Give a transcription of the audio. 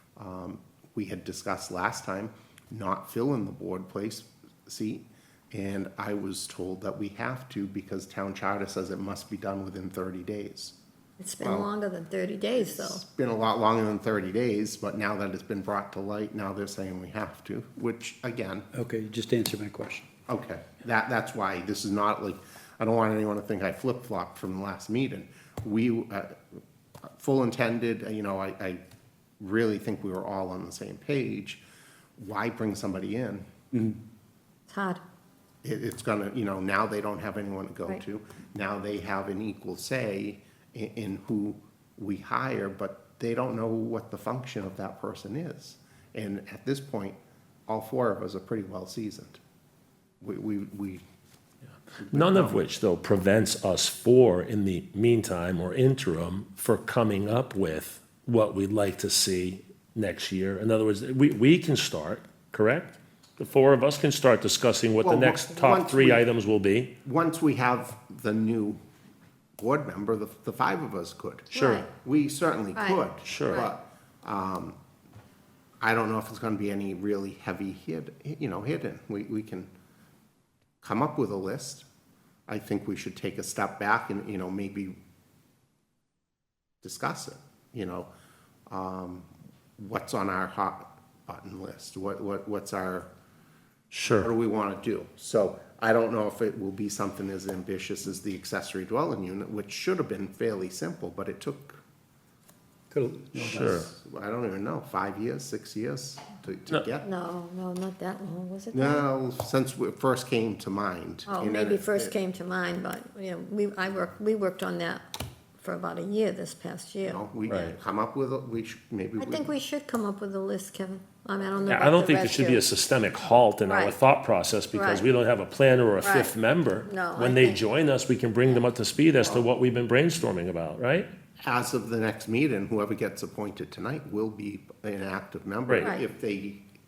Um, We had discussed last time not filling the board place seat, and I was told that we have to because town charter says it must be done within thirty days. It's been Well- longer than thirty days, It's though. been a lot longer than thirty days, but now that it's been brought to light, now they're saying we have to, which, again, Okay, you just answered my question. Okay, that, that's why, this is not like, I don't want anyone to think I flip-flopped from the last meeting. We, uh, full intended, uh, you know, I, I really think we were all on the same page. Why bring somebody in? It's hard. It, it's gonna, you know, now they don't have anyone to go Right. to. Now they have an equal say in, in who we hire, but they don't know what the function of that person is. And at this point, all four of us are pretty well seasoned. We, we, we None of which, though, prevents us for, in the meantime or interim, for coming up with what we'd like to see next year. In other words, we, we can start, correct? The four of us can start discussing what the Well, on- next top once we- three items will be. once we have the new board member, the, the five of us could. Sure. Right. We certainly Right. could. Sure. But, um, I don't know if it's gonna be any really heavy hid, you know, hidden. We, we can come up with a list. I think we should take a step back and, you know, maybe discuss it, you know? Um, what's on our hot button list? What, what, what's our, what do Sure. we want to do? So I don't know if it will be something as ambitious as the accessory dwelling unit, which should have been fairly simple, but it took, Could- Sure. I don't even know, five years, six years to, to No. get? No, no, not that long, was it? No, since it first came to mind. Oh, and maybe it- first came to mind, but, you know, we, I worked, we worked on that for about a year this past year. You know, we Right. come up with, a- we should, maybe. I think we should come up with a list, Kevin. I mean, I don't know I don't about the think there rest should be a of. systemic halt in our Right. thought process because Right. we don't have a planner or a fifth Right. member. No, I When they think- join us, we can bring them up to speed as to what we've been brainstorming about, right? As of the next meeting, whoever gets appointed tonight will be an active member Right. Right. if they